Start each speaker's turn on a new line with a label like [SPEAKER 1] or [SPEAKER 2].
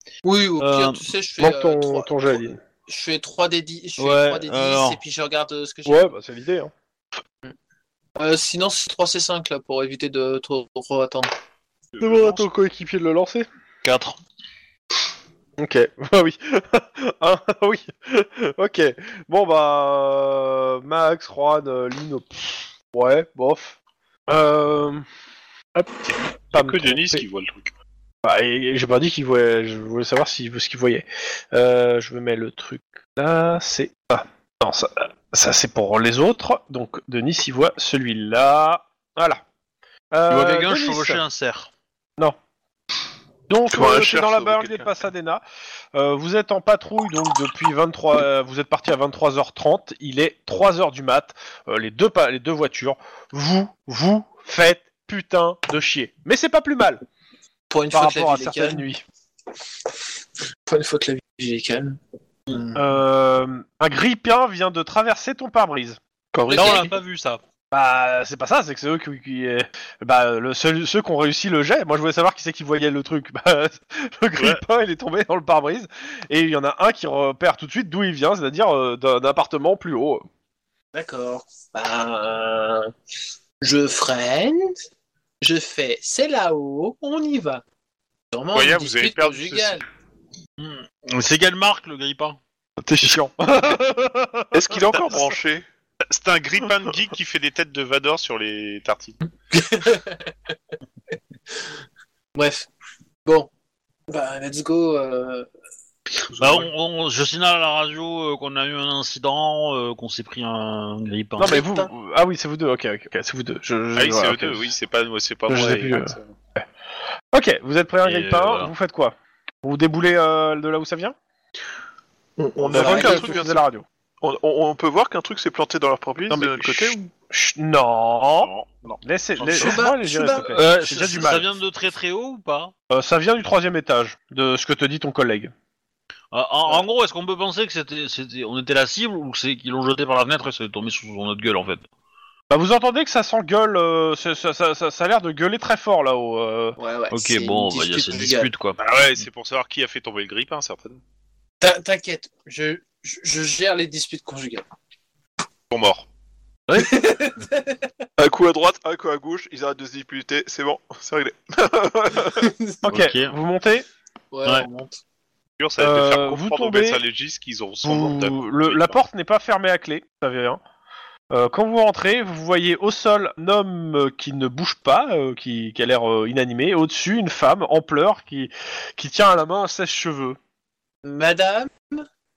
[SPEAKER 1] Oui, au pire,
[SPEAKER 2] Euh,
[SPEAKER 1] tu sais, je fais,
[SPEAKER 3] Manque
[SPEAKER 1] euh,
[SPEAKER 3] ton,
[SPEAKER 1] trois-
[SPEAKER 3] ton jet, Aline.
[SPEAKER 1] je fais 3 des 10, je fais
[SPEAKER 2] Ouais,
[SPEAKER 1] 3 des 10
[SPEAKER 2] alors.
[SPEAKER 1] et puis je regarde euh, ce que j'ai.
[SPEAKER 3] Ouais, bah, c'est l'idée. Hein.
[SPEAKER 1] Euh, sinon, c'est 3 C5 là pour éviter de trop, trop attendre.
[SPEAKER 3] Demande à ton coéquipier de le lancer.
[SPEAKER 2] 4.
[SPEAKER 3] Ok, ah oui. ah oui. ok. Bon bah euh, Max, Juan, euh, Lino. Pff, Ouais, bof. Euh... Hop. Pas me
[SPEAKER 4] que Denis
[SPEAKER 3] tromper.
[SPEAKER 4] qui voit le truc.
[SPEAKER 3] Bah, et- et j'ai pas dit qu'il voyait. Je voulais savoir si, ce qu'il voyait. Euh, je me mets le truc là. C'est ah, non ça. Ça c'est pour les autres. Donc Denis il voit celui-là. Voilà.
[SPEAKER 2] Tu vois
[SPEAKER 3] Euh,
[SPEAKER 2] quelqu'un
[SPEAKER 3] Denis.
[SPEAKER 2] chevaucher un cerf.
[SPEAKER 3] Donc,
[SPEAKER 5] Comment
[SPEAKER 3] euh,
[SPEAKER 5] un
[SPEAKER 3] c'est
[SPEAKER 5] cher
[SPEAKER 3] dans la
[SPEAKER 5] sauver
[SPEAKER 3] barrière des
[SPEAKER 5] quelqu'un.
[SPEAKER 3] Pasadena. Euh, vous êtes en patrouille donc depuis 23. euh, vous êtes parti à 23h30. Il est 3h du mat. Euh, les deux pa- les deux voitures. Vous vous faites putain de chier. Mais c'est pas plus mal
[SPEAKER 1] Pour une
[SPEAKER 3] par
[SPEAKER 1] fois que
[SPEAKER 3] rapport
[SPEAKER 1] la
[SPEAKER 3] à
[SPEAKER 1] ville est
[SPEAKER 3] certaines
[SPEAKER 1] calme.
[SPEAKER 3] nuits.
[SPEAKER 1] Pour une fois que la ville est calme. Hmm.
[SPEAKER 3] Euh, un grippin vient de traverser ton pare-brise.
[SPEAKER 2] Là, on l'a pas vu ça.
[SPEAKER 3] Bah c'est pas ça. C'est que c'est eux qui, qui, euh, bah le seul- ceux qui ont réussi le jet. Moi je voulais savoir qui c'est qui voyait le truc. Bah, le grippin il est tombé dans le pare-brise et il y en a un qui repère tout de suite d'où il vient, c'est-à-dire euh, d'un d'un appartement plus haut.
[SPEAKER 1] D'accord. Bah, je freine. Je fais c'est là-haut, on y va. Sûrement,
[SPEAKER 4] Voyez,
[SPEAKER 1] une
[SPEAKER 4] vous
[SPEAKER 1] dispute
[SPEAKER 4] avez perdu
[SPEAKER 1] conjugale.
[SPEAKER 2] C'est quelle marque le grippin
[SPEAKER 3] T'es chiant.
[SPEAKER 5] Est-ce qu'il est encore branché
[SPEAKER 4] C'est un grippin geek qui fait des têtes de Vador sur les tartines.
[SPEAKER 1] Bref. Bon. Bah, let's go. euh,
[SPEAKER 2] bah, on- on- Je signale à la radio euh, qu'on a eu un incident, euh, qu'on s'est pris un grippin.
[SPEAKER 3] non mais vous, vous- ah oui c'est vous deux. Ok ok, ok, c'est vous deux. Je- je-
[SPEAKER 4] Ah oui, c'est
[SPEAKER 3] voilà,
[SPEAKER 4] eux deux,
[SPEAKER 3] ok.
[SPEAKER 4] oui, c'est pas, moi, c'est pas
[SPEAKER 3] Je
[SPEAKER 4] moi.
[SPEAKER 3] sais
[SPEAKER 4] et
[SPEAKER 3] plus, euh.
[SPEAKER 4] Max.
[SPEAKER 3] Ok, vous êtes prêts à un
[SPEAKER 2] Et,
[SPEAKER 3] grippin.
[SPEAKER 2] euh, voilà.
[SPEAKER 3] Vous faites quoi Vous déboulez euh, de là où ça vient
[SPEAKER 1] On, on
[SPEAKER 5] a
[SPEAKER 1] va
[SPEAKER 5] vu
[SPEAKER 1] aller-
[SPEAKER 5] qu'un
[SPEAKER 3] Arrêtez
[SPEAKER 5] truc
[SPEAKER 3] de
[SPEAKER 5] vient
[SPEAKER 3] faire de la radio.
[SPEAKER 5] on, on- on peut voir qu'un truc s'est planté dans leur propre
[SPEAKER 3] Non, mais
[SPEAKER 5] de notre côté
[SPEAKER 3] chut.
[SPEAKER 5] ou-
[SPEAKER 3] Chut, non.
[SPEAKER 4] Non, non.
[SPEAKER 3] Laissez,
[SPEAKER 4] Non,
[SPEAKER 3] laissez
[SPEAKER 1] Chouba,
[SPEAKER 3] moi les gérer,
[SPEAKER 1] Chouba.
[SPEAKER 3] s'il te plaît.
[SPEAKER 2] Euh,
[SPEAKER 3] J'ai
[SPEAKER 2] ça-
[SPEAKER 3] déjà du
[SPEAKER 2] Ça
[SPEAKER 3] mal.
[SPEAKER 2] vient de très très haut ou pas
[SPEAKER 3] Euh, ça vient du troisième étage, de ce que te dit ton collègue.
[SPEAKER 2] Euh, en, en gros, est-ce qu'on peut penser que c'était, c'était- on était la cible ou que c'est qu'ils l'ont jeté par la fenêtre et c'est tombé sous notre gueule en fait
[SPEAKER 3] Bah, vous entendez que ça s'engueule, euh, ça, ça- ça- ça- ça a l'air de gueuler très fort là-haut. euh.
[SPEAKER 1] Ouais, ouais, c'est
[SPEAKER 2] Ok,
[SPEAKER 1] une
[SPEAKER 2] bon, bah, il y a cette
[SPEAKER 1] conjugale.
[SPEAKER 2] dispute quoi.
[SPEAKER 4] Ah ouais, c'est pour savoir qui a fait tomber le grippin, certainement.
[SPEAKER 1] T'in- T'inquiète, je, je, je gère les disputes conjugales.
[SPEAKER 4] Pour mort.
[SPEAKER 5] Un coup à droite, un coup à gauche, ils arrêtent de se disputer, c'est bon, c'est réglé.
[SPEAKER 2] Ok.
[SPEAKER 3] ok, vous montez.
[SPEAKER 1] Ouais,
[SPEAKER 2] Ouais.
[SPEAKER 1] on monte.
[SPEAKER 4] Dur, ça va être de
[SPEAKER 3] Euh,
[SPEAKER 4] faire
[SPEAKER 3] vous
[SPEAKER 4] comprendre aux
[SPEAKER 3] tombez-
[SPEAKER 4] médecins légistes qu'ils ont son
[SPEAKER 3] Vous-
[SPEAKER 4] portable.
[SPEAKER 3] le- la porte n'est pas fermée à clé, ça veut rien. Euh, quand vous rentrez, vous voyez au sol un homme euh, qui ne bouge pas, euh, qui, qui a l'air euh, inanimé, et au-dessus une femme en pleurs qui, qui tient à la main un sèche-cheveux.
[SPEAKER 1] Madame,